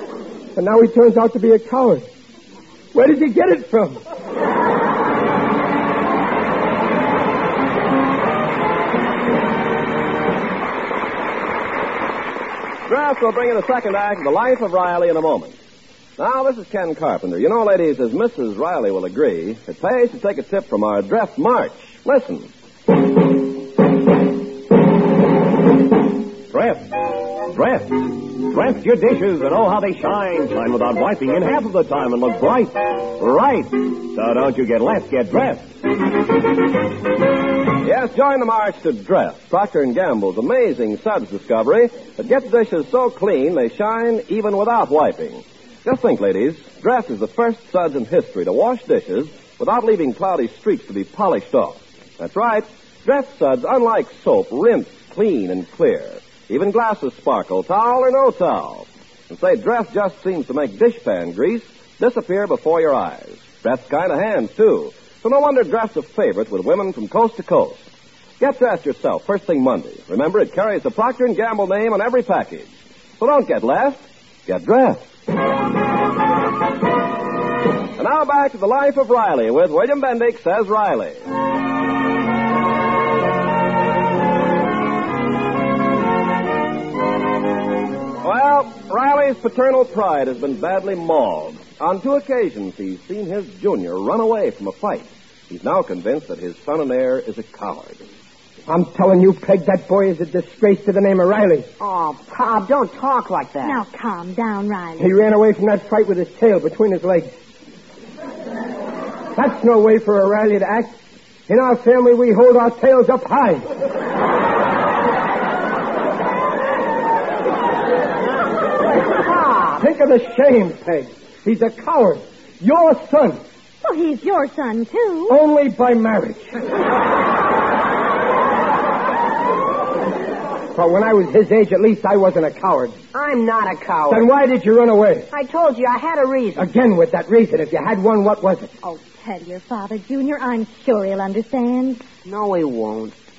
And now he turns out to be a coward. Where did you get it from? Draft will bring you the second act of The Life of Riley in a moment. Now, this is Ken Carpenter. You know, ladies, as Mrs. Riley will agree, it pays to take a tip from our draft march. Listen. Draft. Draft. Draft your dishes and oh how they shine. Shine without wiping in half of the time and look bright. Right. So don't you get left, get draft. Yes, join the march to draft. Procter & Gamble's amazing suds discovery that gets dishes so clean they shine even without wiping. Just think, ladies, draft is the first suds in history to wash dishes without leaving cloudy streaks to be polished off. That's right. Draft suds, unlike soap, rinse clean and clear. Even glasses sparkle, towel or no towel. And say, draft just seems to make dishpan grease disappear before your eyes. Draft's kind of hands, too. So no wonder draft's a favorite with women from coast to coast. Get draft yourself first thing Monday. Remember, it carries the Procter & Gamble name on every package. So don't get left. Get draft. And now back to the life of Riley with William Bendix as Riley. Well, Riley's paternal pride has been badly mauled. On two occasions, he's seen his junior run away from a fight. He's now convinced that his son and heir is a coward. I'm telling you, Peg, that boy is a disgrace to the name of Riley. Oh, Pop, don't talk like that. Now calm down, Riley. He ran away from that fight with his tail between his legs. That's no way for a Riley to act. In our family, we hold our tails up high. Think of the shame, Peg. He's a coward. Your son, Well, he's your son, too. only by marriage. but when I was his age, at least I wasn't a coward. I'm not a coward. Then why did you run away? I told you I had a reason. Again, with that reason. If you had one, what was it? Oh, tell your father, Junior. I'm sure he'll understand. No, he won't.